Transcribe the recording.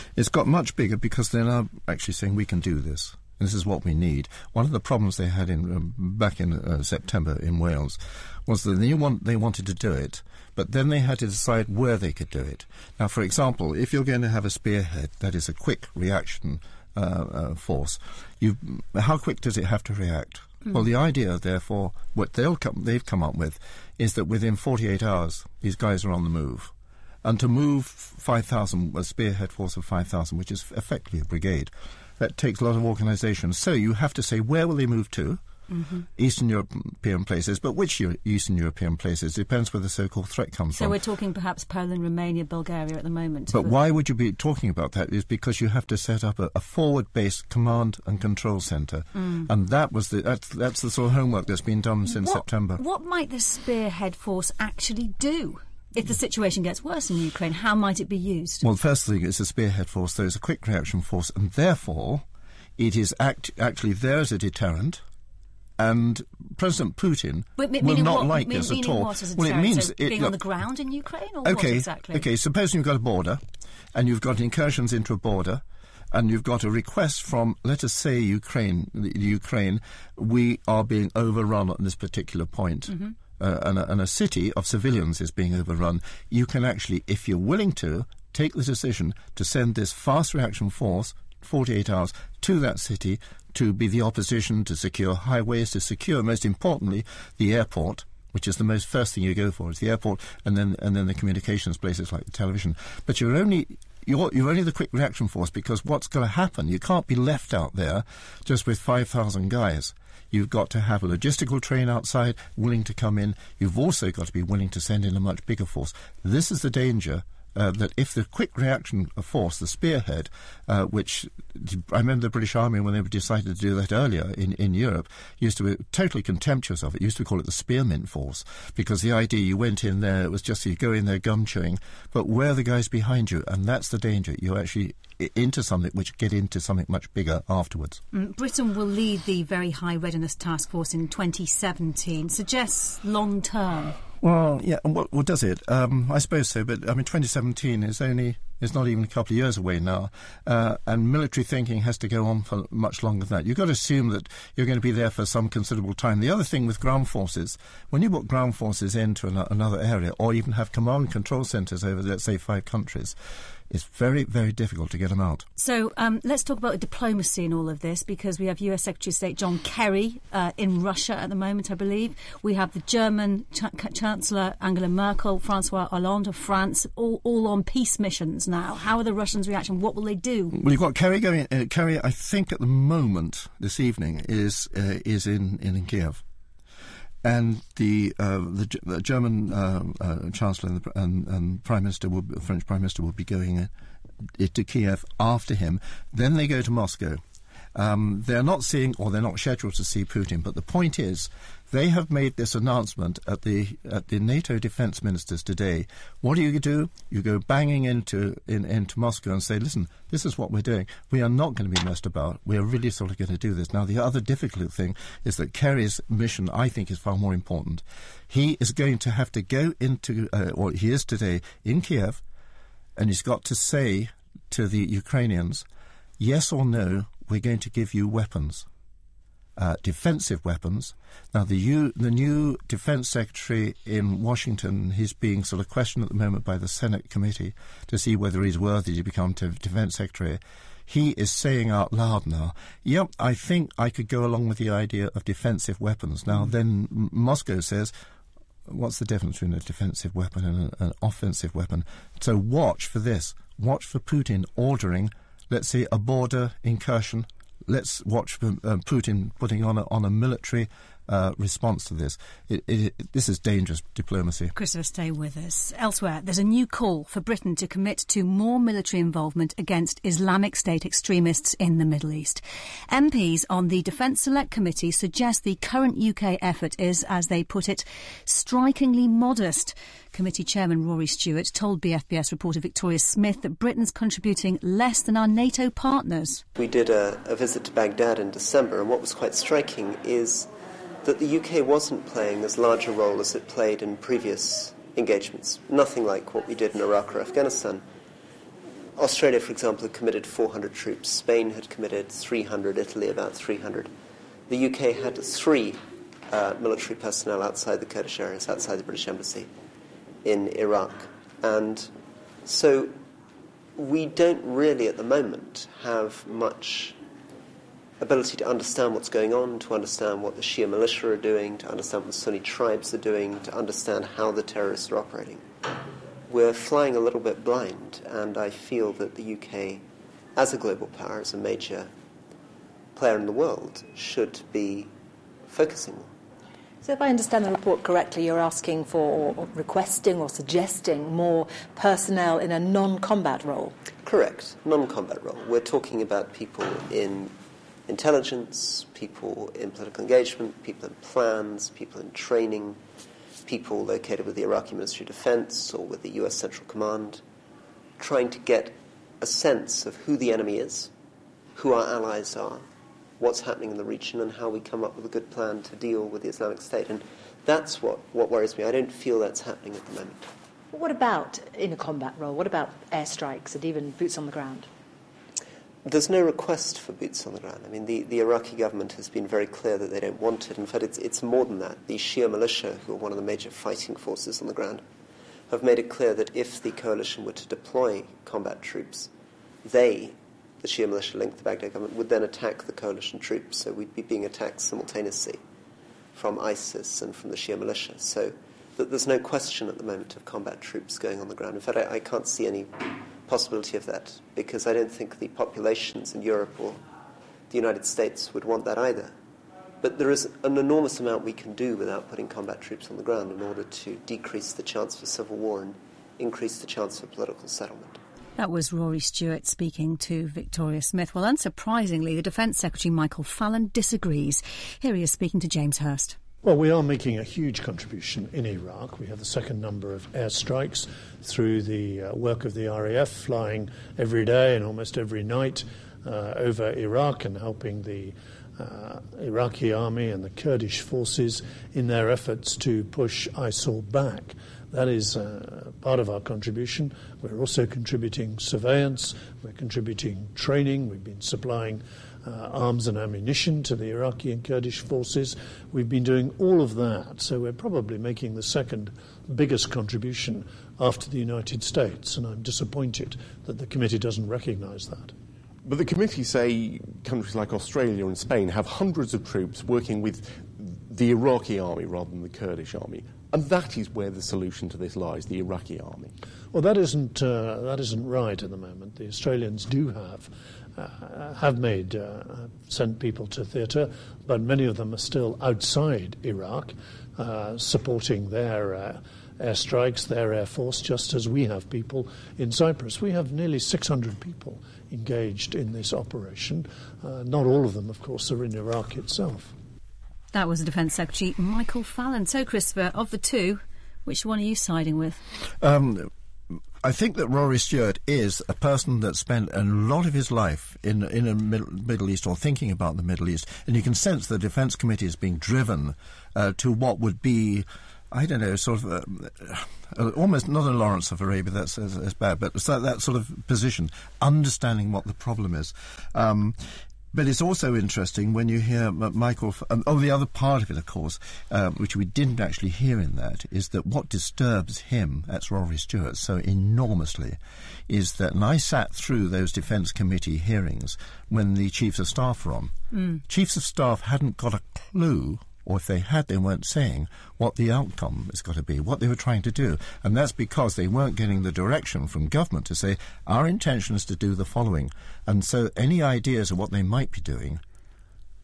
It's got much bigger because they're now actually saying we can do this. This is what we need. One of the problems they had in um, back in uh, September in Wales was that they want they wanted to do it, but then they had to decide where they could do it. Now, for example, if you're going to have a spearhead, that is a quick reaction uh, uh, force, you how quick does it have to react? Mm. Well, the idea, therefore, what they'll come, they've come up with is that within 48 hours, these guys are on the move. And to move 5,000, a spearhead force of 5,000, which is effectively a brigade, that takes a lot of organisation. So you have to say where will they move to? Mm-hmm. Eastern European places, but which Eastern European places depends where the so-called threat comes so from. So we're talking perhaps Poland, Romania, Bulgaria at the moment. But why would you be talking about that? Is because you have to set up a, a forward-based command and control centre, mm. and that was the that's, that's the sort of homework that's been done since what, September. What might the spearhead force actually do? If the situation gets worse in Ukraine, how might it be used? Well, the first thing is a spearhead force. There is a quick reaction force, and therefore it is act- actually there as a deterrent. And President Putin but, will not what, like mean, this at all. well, it means so it, being on the ground in Ukraine, or okay, exactly? Okay, suppose you've got a border, and you've got incursions into a border, and you've got a request from, let us say, Ukraine. Ukraine, we are being overrun on this particular point. Mm-hmm uh, and, a, and a city of civilians is being overrun, you can actually, if you're willing to, take the decision to send this fast reaction force 48 hours to that city to be the opposition, to secure highways, to secure, most importantly, the airport, which is the most first thing you go for, is the airport, and then and then the communications places like the television. But you're only you're, you're only the quick reaction force because what's going to happen? You can't be left out there just with 5,000 guys. You've got to have a logistical train outside willing to come in. You've also got to be willing to send in a much bigger force. This is the danger uh, that if the quick reaction force, the spearhead, uh, which I remember the British Army when they decided to do that earlier in, in Europe, used to be totally contemptuous of it. Used to call it the spearmint force because the idea you went in there it was just you go in there gum chewing, but where are the guys behind you? And that's the danger. You actually into something which get into something much bigger afterwards. Mm, Britain will lead the Very High Readiness Task Force in 2017. Suggests long term. Well, yeah, what, what does it? Um, I suppose so, but I mean, 2017 is only is not even a couple of years away now, uh, and military thinking has to go on for much longer than that. You've got to assume that you're going to be there for some considerable time. The other thing with ground forces, when you put ground forces into an, another area, or even have command and control centres over, let's say, five countries, it's very, very difficult to get them out. So um, let's talk about the diplomacy in all of this because we have US Secretary of State John Kerry uh, in Russia at the moment, I believe. We have the German Ch- Chancellor Angela Merkel, Francois Hollande of France, all, all on peace missions now. How are the Russians reacting? What will they do? Well, you've got Kerry going. Uh, Kerry, I think, at the moment this evening is uh, is in, in Kiev and the uh, the, the, German uh, uh, Chancellor and, the, and, and, Prime Minister, will, French Prime Minister, will be going to Kiev after him. Then they go to Moscow. Um, they're not seeing, or they're not scheduled to see Putin. But the point is, they have made this announcement at the at the NATO defense ministers today. What do you do? You go banging into in, into Moscow and say, "Listen, this is what we're doing. We are not going to be messed about. We are really sort of going to do this." Now, the other difficult thing is that Kerry's mission, I think, is far more important. He is going to have to go into, uh, or he is today in Kiev, and he's got to say to the Ukrainians, "Yes or no, we're going to give you weapons." uh, defensive weapons. Now, the, U, the new defense secretary in Washington, he's being sort of questioned at the moment by the Senate committee to see whether he's worthy to become defense secretary. He is saying out loud now, yep, I think I could go along with the idea of defensive weapons. Now, mm. then Moscow says, what's the difference between a defensive weapon and an offensive weapon? So watch for this. Watch for Putin ordering, let's say, a border incursion. Let's watch uh, Putin putting on a, on a military uh, response to this. It, it, it, this is dangerous diplomacy. Christopher, stay with us. Elsewhere, there's a new call for Britain to commit to more military involvement against Islamic State extremists in the Middle East. MPs on the Defence Select Committee suggest the current UK effort is, as they put it, strikingly modest. Committee Chairman Rory Stewart told BFBS reporter Victoria Smith that Britain's contributing less than our NATO partners. We did a, a visit to Baghdad in December, and what was quite striking is that the UK wasn't playing as large a role as it played in previous engagements. Nothing like what we did in Iraq or Afghanistan. Australia, for example, had committed 400 troops. Spain had committed 300. Italy about 300. The UK had three uh, military personnel outside the Kurdish areas, outside the British Embassy in Iraq. And so we don't really, at the moment, have much ability to understand what's going on, to understand what the Shia militia are doing, to understand what the Sunni tribes are doing, to understand how the terrorists are operating. We're flying a little bit blind, and I feel that the UK, as a global power, as a major player in the world, should be focusing more. So, if I understand the report correctly, you're asking for, or requesting, or suggesting more personnel in a non combat role? Correct, non combat role. We're talking about people in intelligence, people in political engagement, people in plans, people in training, people located with the Iraqi Ministry of Defense or with the US Central Command, trying to get a sense of who the enemy is, who our allies are, what's happening in the region, and how we come up with a good plan to deal with the Islamic State. And that's what, what worries me. I don't feel that's happening at the moment. What about in a combat role? What about airstrikes and even boots on the ground? There's no request for boots on the ground. I mean, the, the Iraqi government has been very clear that they don't want it. In fact, it's, it's more than that. The Shia militia, who are one of the major fighting forces on the ground, have made it clear that if the coalition were to deploy combat troops, they, the Shia militia linked to the Baghdad government, would then attack the coalition troops. So we'd be being attacked simultaneously from ISIS and from the Shia militia. So there's no question at the moment of combat troops going on the ground. In fact, I, I can't see any possibility of that because I don't think the populations in Europe or the United States would want that either. But there is an enormous amount we can do without putting combat troops on the ground in order to decrease the chance for civil war and increase the chance for political settlement. That was Rory Stewart speaking to Victoria Smith. Well, unsurprisingly, the Defence Secretary Michael Fallon disagrees. Here he is speaking to James Hurst. Well, we are making a huge contribution in Iraq. We have the second number of airstrikes through the uh, work of the RAF, flying every day and almost every night uh, over Iraq and helping the uh, Iraqi army and the Kurdish forces in their efforts to push ISIL back. That is uh, part of our contribution. We're also contributing surveillance, we're contributing training, we've been supplying uh, arms and ammunition to the Iraqi and Kurdish forces. We've been doing all of that, so we're probably making the second biggest contribution after the United States, and I'm disappointed that the committee doesn't recognise that. But the committee say countries like Australia and Spain have hundreds of troops working with the Iraqi army rather than the Kurdish army. And that is where the solution to this lies, the Iraqi army. Well, that isn't, uh, that isn't right at the moment. The Australians do have, uh, have made, uh, sent people to theatre, but many of them are still outside Iraq, uh, supporting their uh, airstrikes, their air force, just as we have people in Cyprus. We have nearly 600 people engaged in this operation. Uh, not all of them, of course, are in Iraq itself. That was the Defence Secretary Michael Fallon. So, Christopher, of the two, which one are you siding with? Um, I think that Rory Stewart is a person that spent a lot of his life in in a Middle, East or thinking about the Middle East, and you can sense the Defence Committee is being driven uh, to what would be. I don't know, sort of, uh, uh, almost not a Lawrence of Arabia. That's as, as bad, but that, that sort of position, understanding what the problem is. Um, but it's also interesting when you hear Michael. Um, oh, the other part of it, of course, uh, which we didn't actually hear in that, is that what disturbs him, that's Rory Stewart, so enormously, is that, and I sat through those Defence Committee hearings when the Chiefs of Staff were on. Mm. Chiefs of Staff hadn't got a clue or if they had, they weren't saying what the outcome is going to be, what they were trying to do. And that's because they weren't getting the direction from government to say, our intention is to do the following. And so any ideas of what they might be doing,